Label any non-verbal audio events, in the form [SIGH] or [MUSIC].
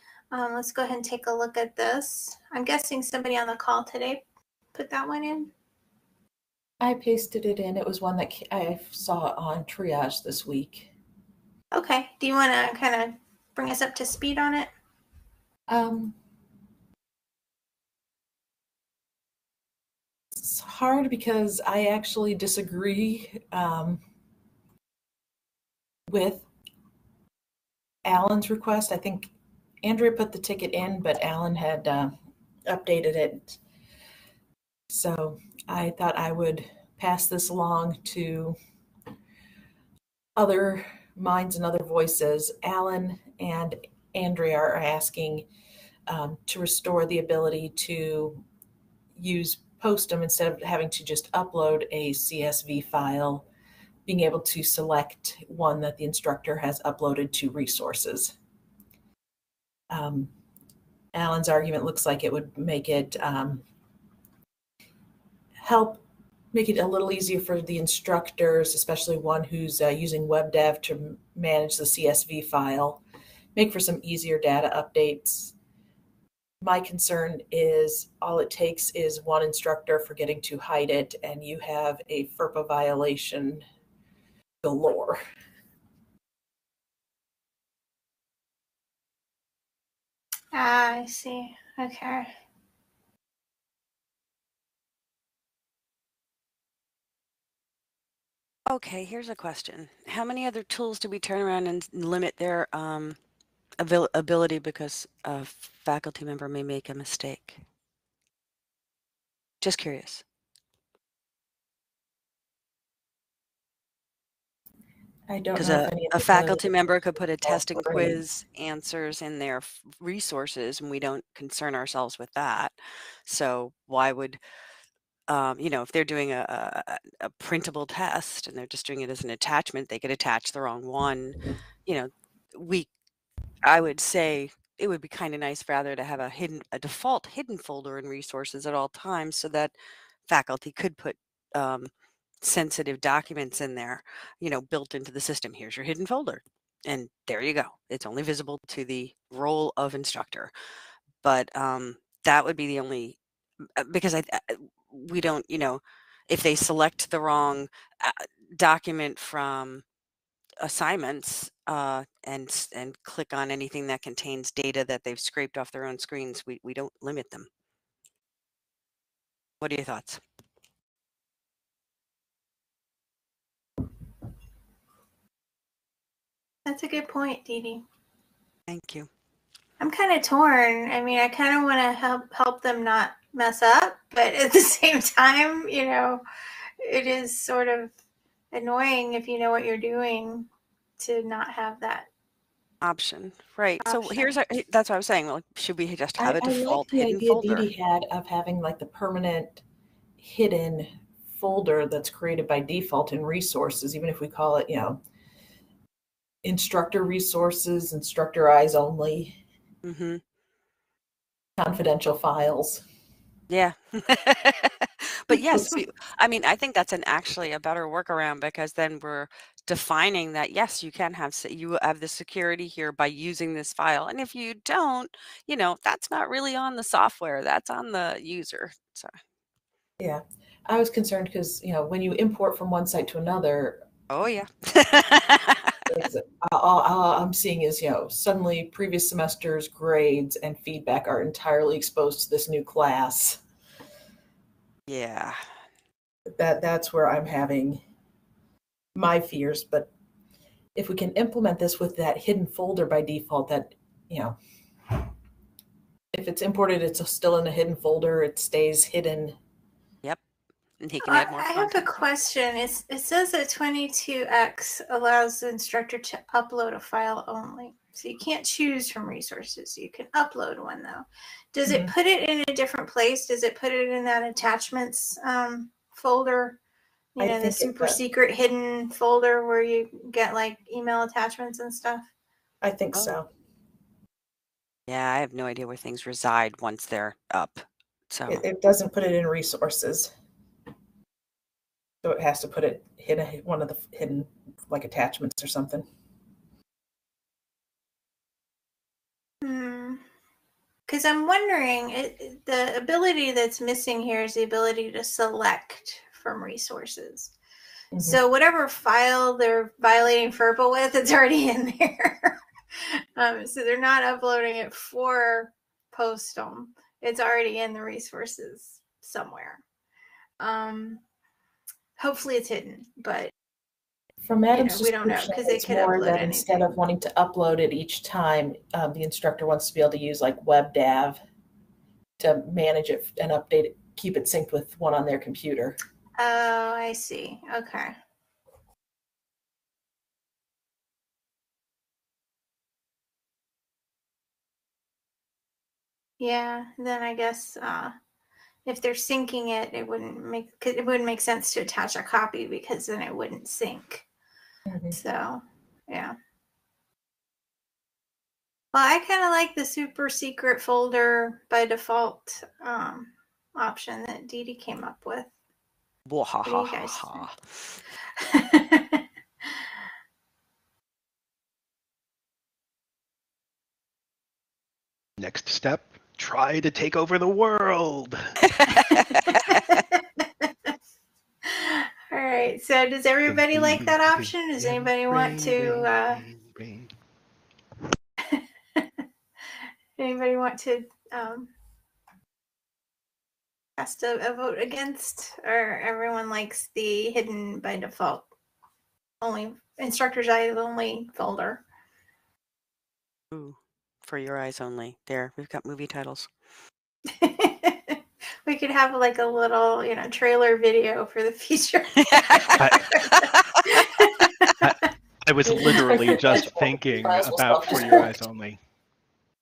um, let's go ahead and take a look at this. I'm guessing somebody on the call today put that one in. I pasted it in. It was one that I saw on triage this week. Okay. Do you want to kind of bring us up to speed on it? Um, it's hard because I actually disagree um, with Alan's request. I think Andrea put the ticket in, but Alan had uh, updated it. So I thought I would pass this along to other minds and other voices. Alan and Andrea are asking um, to restore the ability to use PostEm instead of having to just upload a CSV file, being able to select one that the instructor has uploaded to resources. Um, Alan's argument looks like it would make it um, help make it a little easier for the instructors, especially one who's uh, using WebDAV to manage the CSV file, make for some easier data updates. My concern is all it takes is one instructor forgetting to hide it, and you have a FERPA violation galore. Ah, I see. Okay. Okay, here's a question. How many other tools do we turn around and limit their um, abil- ability because a faculty member may make a mistake? Just curious. I don't Because a, if any of a faculty member could put a test and quiz answers in their resources, and we don't concern ourselves with that. So why would um, you know, if they're doing a, a, a printable test and they're just doing it as an attachment, they could attach the wrong one. You know, we, I would say it would be kind of nice rather to have a hidden, a default hidden folder in resources at all times so that faculty could put um, sensitive documents in there, you know, built into the system. Here's your hidden folder. And there you go. It's only visible to the role of instructor. But um, that would be the only uh, because I uh, we don't you know if they select the wrong uh, document from assignments uh, and and click on anything that contains data that they've scraped off their own screens, we we don't limit them. What are your thoughts? That's a good point, Dee Dee. Thank you. I'm kind of torn. I mean, I kind of want to help help them not mess up, but at the [LAUGHS] same time, you know, it is sort of annoying if you know what you're doing to not have that. Option, right? So here's our, that's what I was saying. Like, should we just have I, a I like default the hidden idea folder? Dee Dee had of having like the permanent hidden folder that's created by default in resources, even if we call it, you know, instructor resources, instructor eyes only, hmm confidential files. Yeah. [LAUGHS] but yes, we, [LAUGHS] I mean, I think that's an actually a better workaround because then we're defining that yes, you can have se- you have the security here by using this file, and if you don't, you know, that's not really on the software, that's on the user. So, Yeah. I was concerned because, you know, when you import from one site to another, oh yeah. [LAUGHS] it's, uh, all, all I'm seeing is, you know, suddenly previous semester's grades and feedback are entirely exposed to this new class. yeah. That that's where I'm having my fears, but if we can implement this with that hidden folder by default, that, you know, if it's imported, it's still in a hidden folder, it stays hidden. And he can I add more I have a question. It's, it says that 22X allows the instructor to upload a file only. So you can't choose from resources. You can upload one though. Does it Mhm. put it in a different place? Does it put it in that attachments um, folder? You I know, the super secret hidden folder where you get like email attachments and stuff? I think Oh. so. Yeah, I have no idea where things reside once they're up. So It, it doesn't put it in resources. So it has to put it hidden one of the hidden like attachments or something. Hmm. Because I'm wondering, it, the ability that's missing here is the ability to select from resources. Mhm. So whatever file they're violating FERPA with, it's already in there. [LAUGHS] um, so they're not uploading it for PostEm. It's already in the resources somewhere. Um, hopefully it's hidden, but From know, we don't know, because they it's could upload that instead of wanting to upload it each time, um, the instructor wants to be able to use like WebDAV to manage it and update it, keep it synced with one on their computer. oh, I see. Okay. Yeah, then I guess uh, if they're syncing it, it wouldn't make 'cause it wouldn't make sense to attach a copy because then it wouldn't sync. So, yeah. Well, I kind of like the super secret folder by default um, option that Dee Dee came up with. What do you guys Wahahaha. [LAUGHS] Next step, try to take over the world. All right. So, does everybody like that option? Does anybody want to? Uh, [LAUGHS] anybody want to um, cast a, a vote against, or everyone likes the hidden by default only instructors eyes only folder? Ooh, for your eyes only. There, we've got movie titles. [LAUGHS] we could have like a little, you know, trailer video for the future. [LAUGHS] I was literally [LAUGHS] just thinking about For Your Eyes Only.